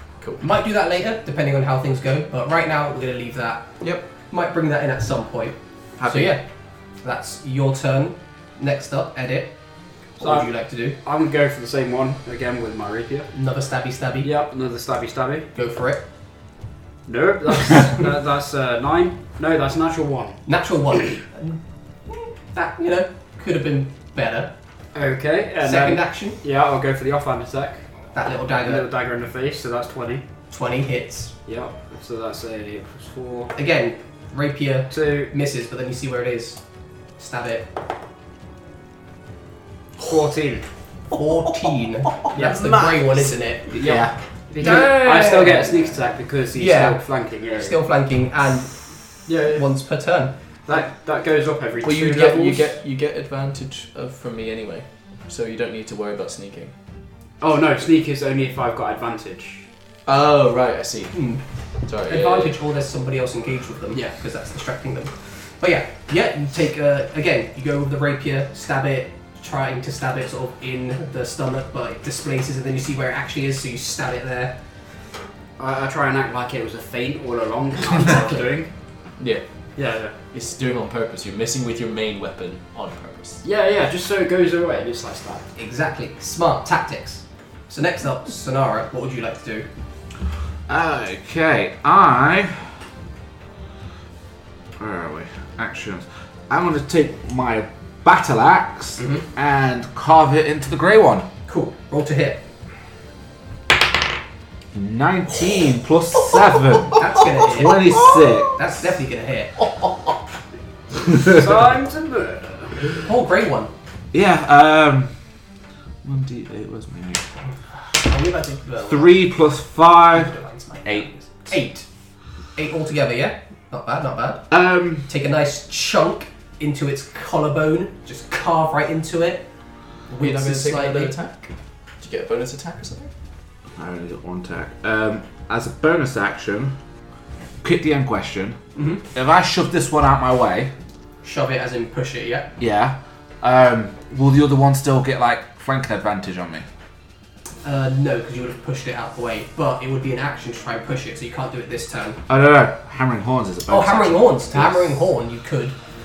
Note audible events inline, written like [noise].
Cool. Might do that later, depending on how things go, but right now we're going to leave that. Yep. Might bring that in at some point. So, Happy. yeah, that's your turn. Next up, edit. What So- would you like to do? I'm gonna go for the same one again with my rapier. Another stabby stabby. Yep, another stabby stabby. Go for it. Nope, that's [laughs] that, that's uh, nine. No, that's natural one. Natural one. that, you know, could have been better. Okay, and Second then, action, yeah, I'll go for the offhand attack. that little A dagger. little dagger in the face, so that's twenty. 20 hits. Yep, so that's a plus four, Again, rapier two, misses, but then you see where it is. Stab it. 14. 14. That's the Max. grey one, isn't it? Yeah. Because I still get a sneak attack because he's Yeah. still flanking. Yeah, Still flanking and yeah, yeah. once per turn. That that goes up every Well, two you get levels. you get you get advantage of, from me anyway, so you don't need to worry about sneaking. Oh no, sneak is only if I've got advantage. Oh right, I see. Hmm. Sorry. yeah, yeah, yeah. Advantage, or there's somebody else engaged with them. Yeah. Because that's distracting them. But yeah, yeah, you take, uh, again, you go with the rapier, stab it, trying to stab it sort of in the stomach, but it displaces, and then you see where it actually is, so you stab it there. I, I try and act like it was a feint all along. That's what I was doing. Yeah, Yeah, yeah. it's doing it on purpose. You're missing with your main weapon on purpose. Yeah, yeah, just so it goes away, just like that. Exactly. Smart tactics. So next up, Sonara, what would you like to do? Okay, I. Where are we? Actions. I'm going to take my battle ax and carve it into the grey one. Cool. Roll to hit. 19 plus 7. That's gonna hit. [laughs] 26. That's definitely gonna hit. Time to murder. Oh, great one. Yeah, um. 1d8, where's my new? Are we about to- uh, well, 3 plus 5. that's my- Eight. Eight. Eight altogether, yeah? Not bad, not bad. Um, Take a nice chunk into its collarbone, just carve right into it. You're not Wince it going to take another slightly. attack. Do you get a bonus attack or something? I only got one attack. Um, as a bonus action, quick DM question. Mhm. If I shove this one out my way, Shove it as in push it, yeah? yeah, um, will the other one still get like flanking advantage on me? Uh, no, because you would have pushed it out the way, but it would be an action to try and push it, so you can't do it this turn. Oh no, no, hammering horns is a Oh, bonus. hammering action. horns. To Yes. hammering horn, you could.